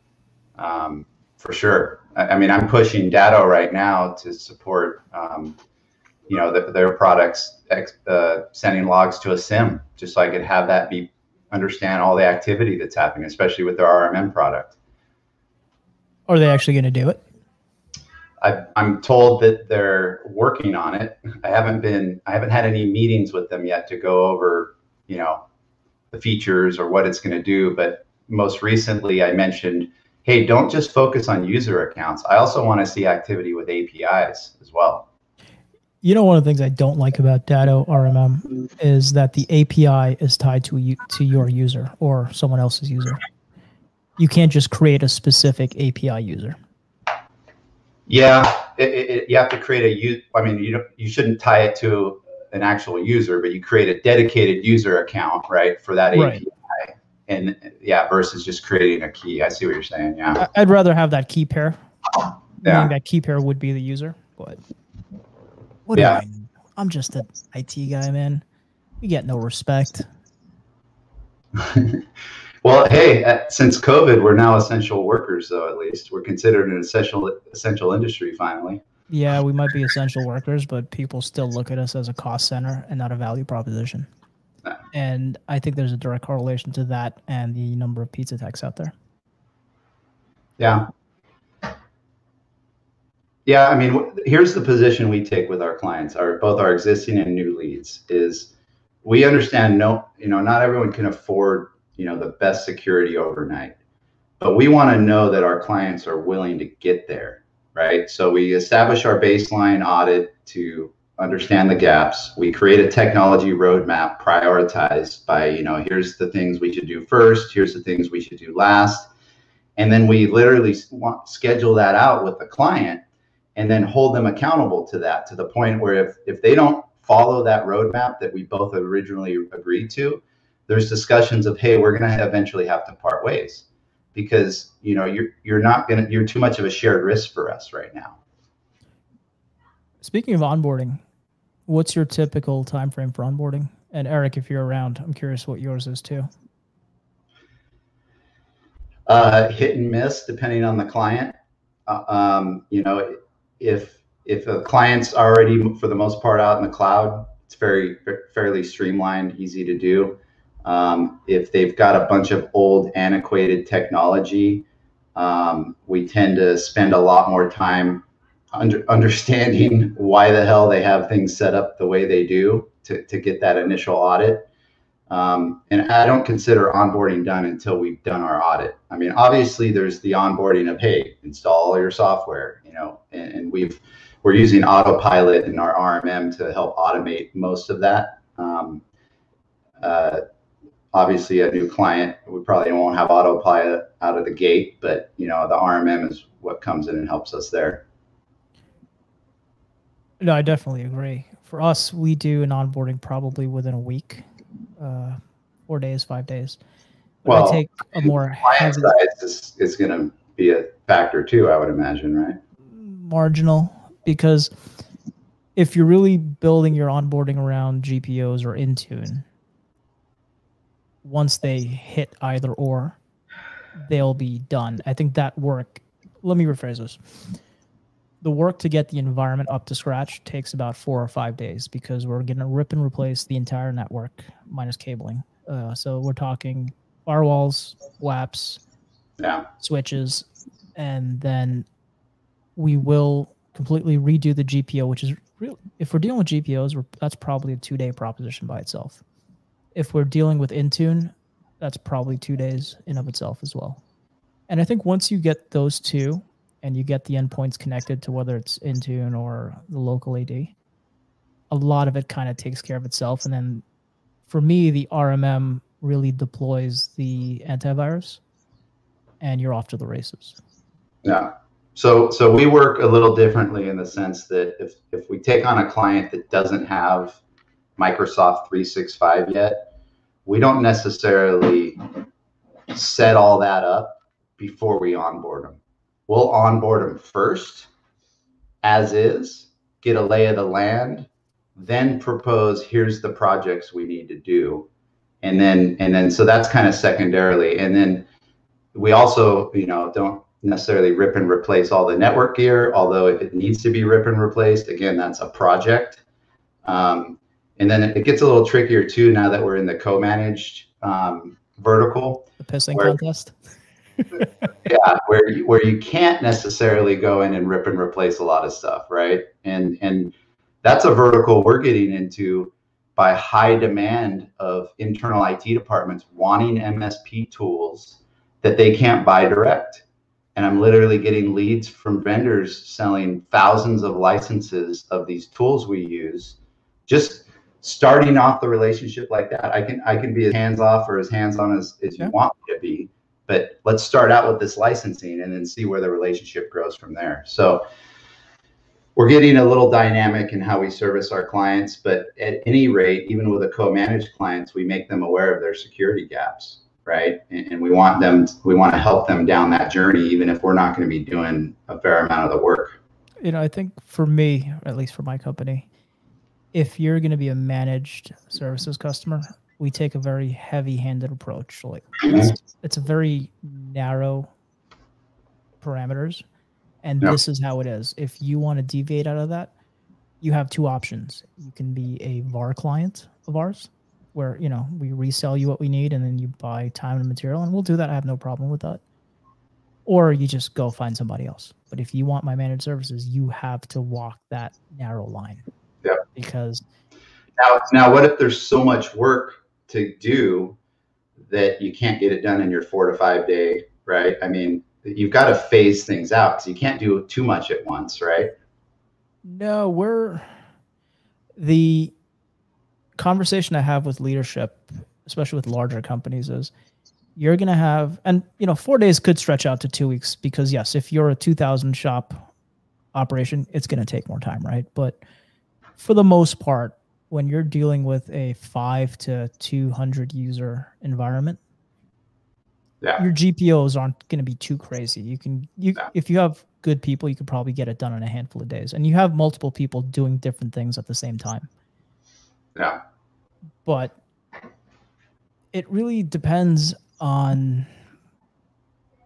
Um, for sure. I, I, mean i'm pushing Datto right now to support um, you know the, their products uh, sending logs to a SIEM just so i could have that be understand all the activity that's happening especially with their rmm product are they actually going to do it I, am told that they're working on it. I haven't been, I haven't had any meetings with them yet to go over, you know, the features or what it's going to do. But most recently, I mentioned, hey, don't just focus on user accounts. I also want to see activity with APIs as well. You know, one of the things I don't like about Datto RMM is that the API is tied to you to your user or someone else's user. You can't just create a specific API user. Yeah, it, it, you have to create a use. I mean, you don't, you shouldn't tie it to an actual user, but you create a dedicated user account, right, for that right. API. And yeah, versus just creating a key. I see what you're saying. Yeah, I'd rather have that key pair. Yeah, that key pair would be the user, but what yeah. I I'm just an IT guy, man. We get no respect. Well, hey, uh, since COVID, we're now essential workers, though. At least we're considered an essential essential industry finally. Yeah, we might be essential workers, but people still look at us as a cost center and not a value proposition. And I think there's a direct correlation to that and the number of pizza techs out there. Yeah. Yeah, I mean, here's the position we take with our clients, our both our existing and new leads is we understand no, you know, not everyone can afford you know the best security overnight. But we want to know that our clients are willing to get there right? So we establish our baseline audit to understand the gaps. We create a technology roadmap prioritized by you know here's the things we should do first here's the things we should do last. And then we literally schedule that out with the client and then hold them accountable to that to the point where if, if they don't follow that roadmap that we both originally agreed to, there's discussions of, hey, we're going to eventually have to part ways because you know you're you're not going to you're too much of a shared risk for us right now. Speaking of onboarding, what's your typical time frame for onboarding? And Eric, if you're around, I'm curious what yours is too. Uh, hit and miss depending on the client. Uh, um, you know, if if a client's already for the most part out in the cloud, it's very fairly streamlined, easy to do. Um, if they've got a bunch of old, antiquated technology, um, we tend to spend a lot more time under, understanding why the hell they have things set up the way they do to, to get that initial audit. Um, and I don't consider onboarding done until we've done our audit. I mean, obviously, there's the onboarding of hey, install all your software, you know, and, and we've we're using autopilot in our RMM to help automate most of that. Um, uh, obviously, a new client, we probably won't have autopilot out of the gate, but you know, the RMM is what comes in and helps us there. No, I definitely agree. For us, we do an onboarding probably within a week uh, four days, five days. But well, I take a more heavy size is going to be a factor too, I would imagine, right? Marginal, because if you're really building your onboarding around GPOs or Intune, once they hit either or, they'll be done. I think that work. Let me rephrase this the work to get the environment up to scratch takes about four or five days because we're going to rip and replace the entire network minus cabling. Uh, so we're talking firewalls, WAPs, yeah. switches, and then we will completely redo the GPO, which is real. If we're dealing with GPOs, that's probably a two day proposition by itself. If we're dealing with Intune, that's probably two days in of itself as well. And I think once you get those two and you get the endpoints connected to whether it's Intune or the local AD, a lot of it kind of takes care of itself. And then for me, the RMM really deploys the antivirus and you're off to the races. Yeah. So so we work a little differently in the sense that if if we take on a client that doesn't have Microsoft 365 yet, we don't necessarily set all that up before we onboard them. We'll onboard them first, as is, get a lay of the land, then propose here's the projects we need to do. And then and then so that's kind of secondarily. And then we also, you know, don't necessarily rip and replace all the network gear, although if it needs to be rip and replaced, again, that's a project. Um, and then it gets a little trickier too now that we're in the co-managed um, vertical. The pissing contest yeah, where you, where you can't necessarily go in and rip and replace a lot of stuff, right? And and that's a vertical we're getting into by high demand of internal IT departments wanting MSP tools that they can't buy direct. And I'm literally getting leads from vendors selling thousands of licenses of these tools we use. Just starting off the relationship like that, I can I can be as hands off or as hands on as, as you want me to be but let's start out with this licensing and then see where the relationship grows from there. So we're getting a little dynamic in how we service our clients, but at any rate, even with the co-managed clients, we make them aware of their security gaps, right? And, and we want them, we want to help them down that journey, even if we're not going to be doing a fair amount of the work. You know, I think for me, at least for my company, if you're going to be a managed services customer, we take a very heavy-handed approach. Like it's, mm-hmm. it's a very narrow parameters, and yep. this is how it is. If you want to deviate out of that, you have two options. You can be a VAR client of ours, where you know we resell you what we need, and then you buy time and material, and we'll do that. I have no problem with that. Or you just go find somebody else. But if you want my managed services, you have to walk that narrow line. Because now, now, what if there's so much work to do that you can't get it done in your four to five day, right? I mean, you've got to phase things out because you can't do too much at once, right? No, we're the conversation I have with leadership, especially with larger companies, is you're going to have, and you know, four days could stretch out to two weeks because, yes, if you're a 2000 shop operation, it's going to take more time, right? But for the most part, when you're dealing with a five to 200 user environment, Yeah. your GPOs aren't going to be too crazy. You can, you Yeah. if you have good people, you could probably get it done in a handful of days, and you have multiple people doing different things at the same time. Yeah. But it really depends on